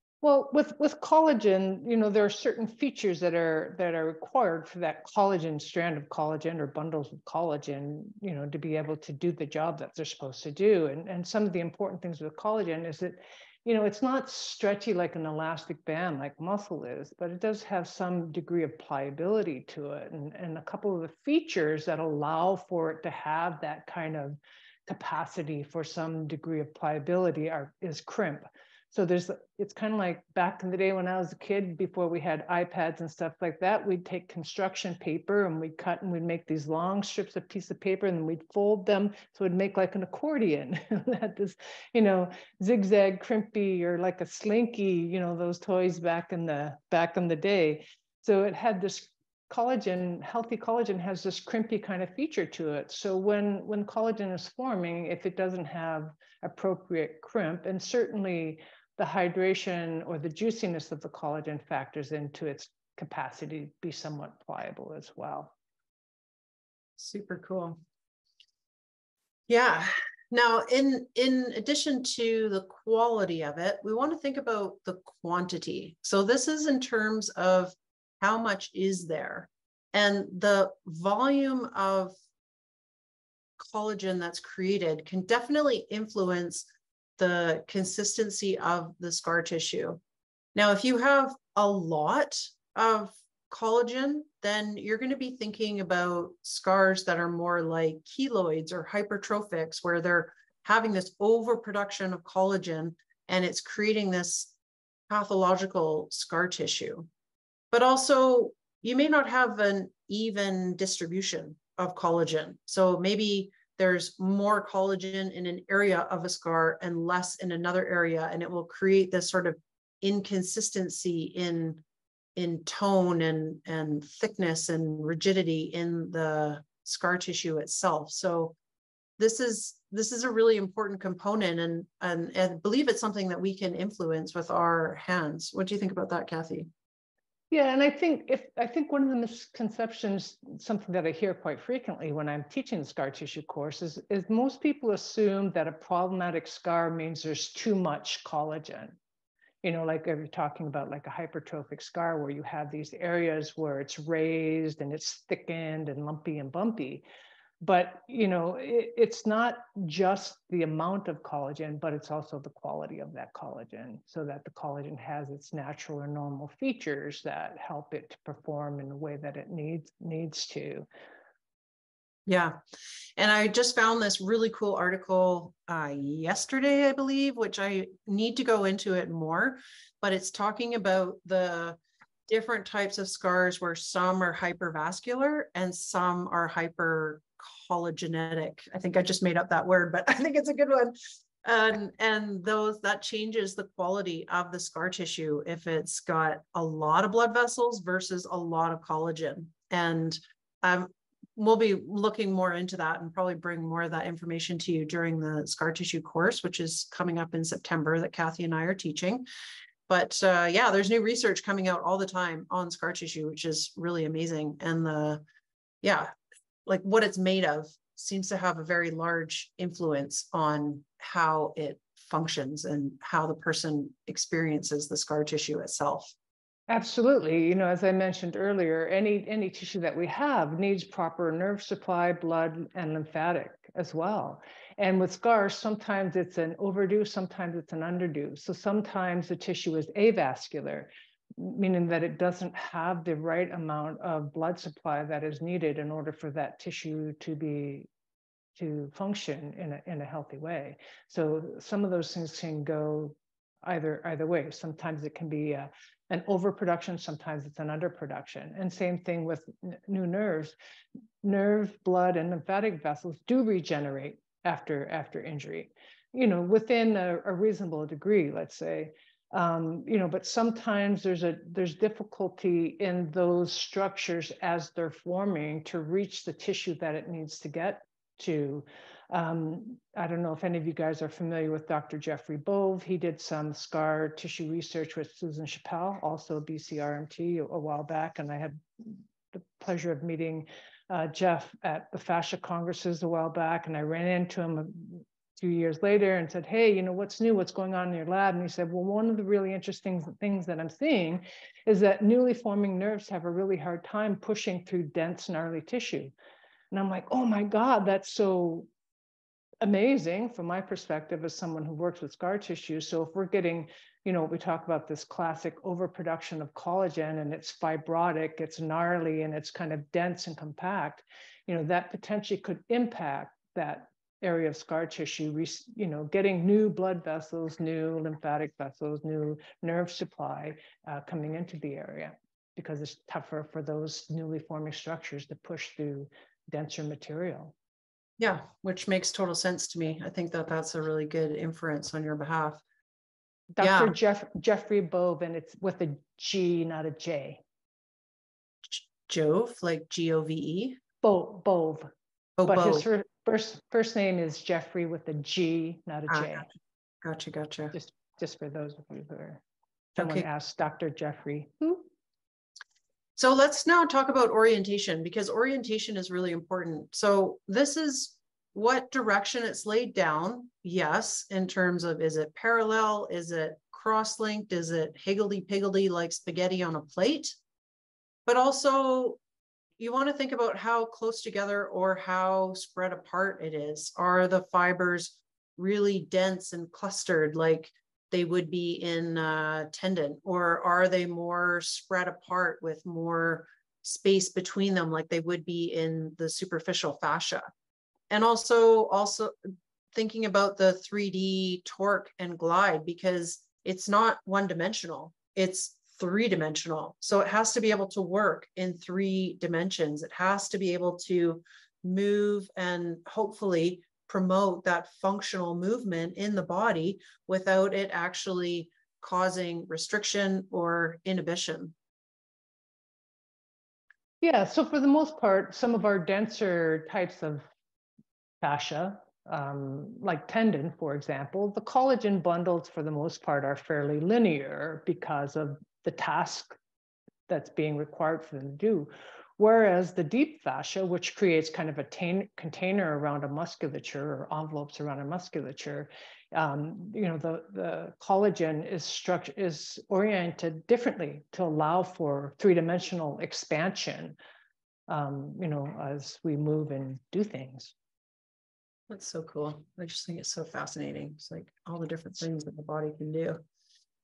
Well, with with collagen, you know, there are certain features that are that are required for that collagen strand of collagen or bundles of collagen, you know, to be able to do the job that they're supposed to do. And and some of the important things with collagen is that, you know, it's not stretchy like an elastic band like muscle is, but it does have some degree of pliability to it. And and a couple of the features that allow for it to have that kind of capacity for some degree of pliability are is crimp so there's it's kind of like back in the day when I was a kid, before we had iPads and stuff like that, we'd take construction paper and we'd cut and we'd make these long strips of piece of paper and we'd fold them so it'd make like an accordion. had this, you know, zigzag crimpy or like a slinky, you know, those toys back in the back in the day. So it had this collagen, healthy collagen has this crimpy kind of feature to it. So when when collagen is forming, if it doesn't have appropriate crimp, and certainly the hydration or the juiciness of the collagen factors into its capacity to be somewhat pliable as well. Super cool. Yeah. Now, in in addition to the quality of it, we want to think about the quantity. So this is in terms of how much is there, and the volume of collagen that's created can definitely influence the consistency of the scar tissue. Now, if you have a lot of collagen, then you're going to be thinking about scars that are more like keloids or hypertrophics, where they're having this overproduction of collagen and it's creating this pathological scar tissue. But also, you may not have an even distribution of collagen. So maybe there's more collagen in an area of a scar and less in another area and it will create this sort of inconsistency in in tone and and thickness and rigidity in the scar tissue itself. So this is this is a really important component and and, I believe it's something that we can influence with our hands. What do you think about that cathy yeah, and I think if I think one of the misconceptions, something that I hear quite frequently when I'm teaching the scar tissue course, is, is most people assume that a problematic scar means there's too much collagen. You know, like if you're talking about like a hypertrophic scar where you have these areas where it's raised and it's thickened and lumpy and bumpy but you know it, it's not just the amount of collagen but it's also the quality of that collagen so that the collagen has its natural or normal features that help it to perform in the way that it needs needs to. Yeah. And i just found this really cool article uh, yesterday i believe which i need to go into it more but it's talking about the different types of scars where some are hypervascular and some are hyper collagenetic. I think I just made up that word, but I think it's a good one. And, and those that changes the quality of the scar tissue if it's got a lot of blood vessels versus a lot of collagen. And um, we'll be looking more into that and probably bring more of that information to you during the scar tissue course, which is coming up in September that Cathy and I are teaching. But uh, yeah, there's new research coming out all the time on scar tissue, which is really amazing. And the, yeah, like what it's made of seems to have a very large influence on how it functions and how the person experiences the scar tissue itself. Absolutely. You know, as I mentioned earlier, any any tissue that we have needs proper nerve supply, blood, and lymphatic as well. And with scars, sometimes it's an overdue, sometimes it's an underdue. So sometimes the tissue is avascular, meaning that it doesn't have the right amount of blood supply that is needed in order for that tissue to be to function in a, in a healthy way. So some of those things can go either either way. Sometimes it can be a, an overproduction, sometimes it's an underproduction. And same thing with new nerves. Nerve, blood, and lymphatic vessels do regenerate after, after injury, you know, within a, a reasonable degree, let's say. Um, you know, but sometimes there's a there's difficulty in those structures as they're forming to reach the tissue that it needs to get to. Um, I don't know if any of you guys are familiar with Dr. Geoffrey Bove. He did some scar tissue research with Susan Chapelle, also BCRMT, a, a while back, and I had the pleasure of meeting uh, Geoff at the fascia congresses a while back, and I ran into him few years later and said, "Hey, you know what's new? What's going on in your lab?" And he said, "Well, one of the really interesting things that I'm seeing is that newly forming nerves have a really hard time pushing through dense, gnarly tissue." And I'm like, "Oh my God, that's so amazing from my perspective as someone who works with scar tissue. So if we're getting, you know, we talk about this classic overproduction of collagen and it's fibrotic, it's gnarly, and it's kind of dense and compact, you know, that potentially could impact that area of scar tissue, you know, getting new blood vessels, new lymphatic vessels, new nerve supply uh, coming into the area because it's tougher for those newly forming structures to push through denser material. Yeah, which makes total sense to me. I think that that's a really good inference on your behalf. Dr. Yeah. Geoff, Geoffrey Bove, and it's with a G, not a J. Jove, like G O V E? Bo- Bove. Oh, but Bove. his first, first name is Geoffrey with a G, not a J. ah, J. gotcha, gotcha. Just, just for those of you who are, someone okay. asked Dr. Geoffrey, who? So let's now talk about orientation because orientation is really important. So this is what direction it's laid down. Yes, in terms of is it parallel? Is it cross-linked? Is it higgledy-piggledy like spaghetti on a plate? But also you want to think about how close together or how spread apart it is. Are the fibers really dense and clustered like they would be in uh, tendon, or are they more spread apart with more space between them, like they would be in the superficial fascia? And also, also thinking about the 3D torque and glide because it's not one dimensional; it's three dimensional. So it has to be able to work in three dimensions. It has to be able to move and hopefully promote that functional movement in the body without it actually causing restriction or inhibition. Yeah, so for the most part, some of our denser types of fascia, um, like tendon, for example, the collagen bundles for the most part are fairly linear because of the task that's being required for them to do. Whereas the deep fascia, which creates kind of a container around a musculature or envelopes around a musculature, um, you know, the, the collagen is structure is oriented differently to allow for three-dimensional expansion, um, you know, as we move and do things. That's so cool. I just think it's so fascinating. It's like all the different things that the body can do.